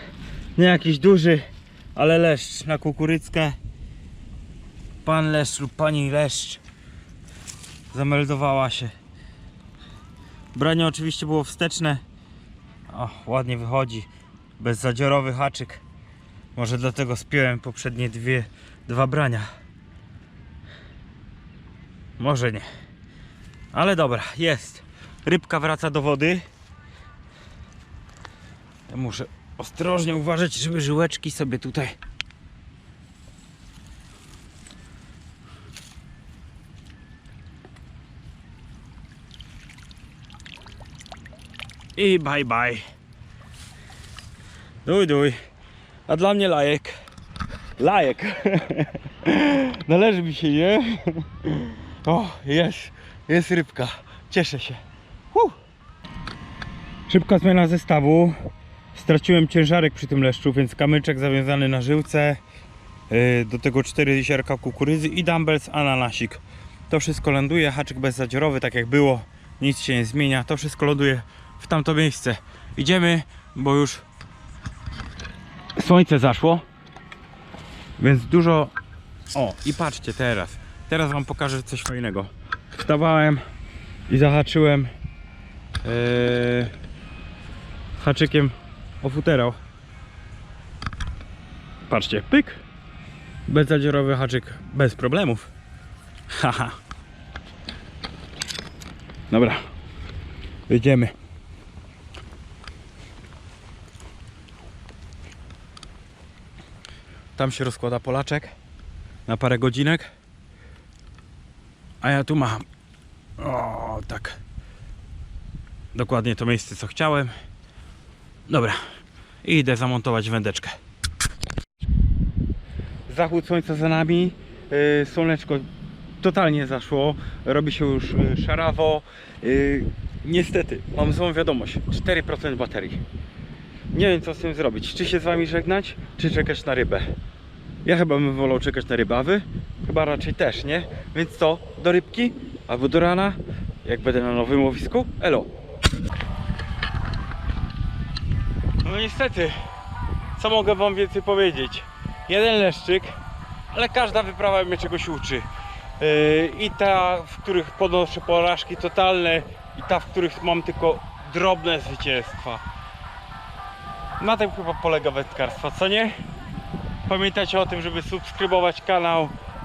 nie jakiś duży, ale leszcz na kukuryckę. Pan leszcz lub pani leszcz zameldowała się. Branie oczywiście było wsteczne. O, ładnie wychodzi. Bezzadziorowy haczyk. Może dlatego spiąłem poprzednie dwie, dwa brania. Może nie. Ale dobra, jest. Rybka wraca do wody. Ja muszę ostrożnie uważać, żeby żyłeczki sobie tutaj. I bye bye. Duj, duj. A dla mnie lajek. Lajek. Należy mi się, nie? O, jest. Jest rybka. Cieszę się. Szybka zmiana zestawu. Straciłem ciężarek przy tym leszczu, więc kamyczek zawiązany na żyłce. Yy, Do tego cztery ziarka kukurydzy i dumbbells, ananasik. To wszystko ląduje, haczyk bezzadziorowy, tak jak było. Nic się nie zmienia. To wszystko ląduje w tamto miejsce. Idziemy, bo już słońce zaszło. Więc dużo. O, i patrzcie teraz. Teraz wam pokażę coś fajnego. Wstawałem i zahaczyłem yy, haczykiem o futerał. Patrzcie, pyk. Bezzadziorowy haczyk bez problemów. Haha. Dobra. Jedziemy. Tam się rozkłada polaczek na parę godzinek. A ja tu mam. O, tak. Dokładnie to miejsce, co chciałem. Dobra. Idę zamontować wędeczkę. Zachód słońca za nami. Yy, słoneczko totalnie zaszło. Robi się już yy, szarawo. Yy, niestety, mam złą wiadomość. 4% baterii. Nie wiem co z tym zrobić. Czy się z wami żegnać, czy czekać na rybę. Ja chyba bym wolał czekać na ryby, a wy? Chyba raczej też, nie? Więc co? Do rybki? Albo do rana? Jak będę na nowym łowisku? Elo! No niestety, co mogę wam więcej powiedzieć? Jeden leszczyk, ale każda wyprawa mnie czegoś uczy. Yy, I ta, w których ponoszę porażki totalne, i ta, w których mam tylko drobne zwycięstwa. Na tym chyba polega wędkarstwo, co nie? Pamiętajcie o tym, żeby subskrybować kanał.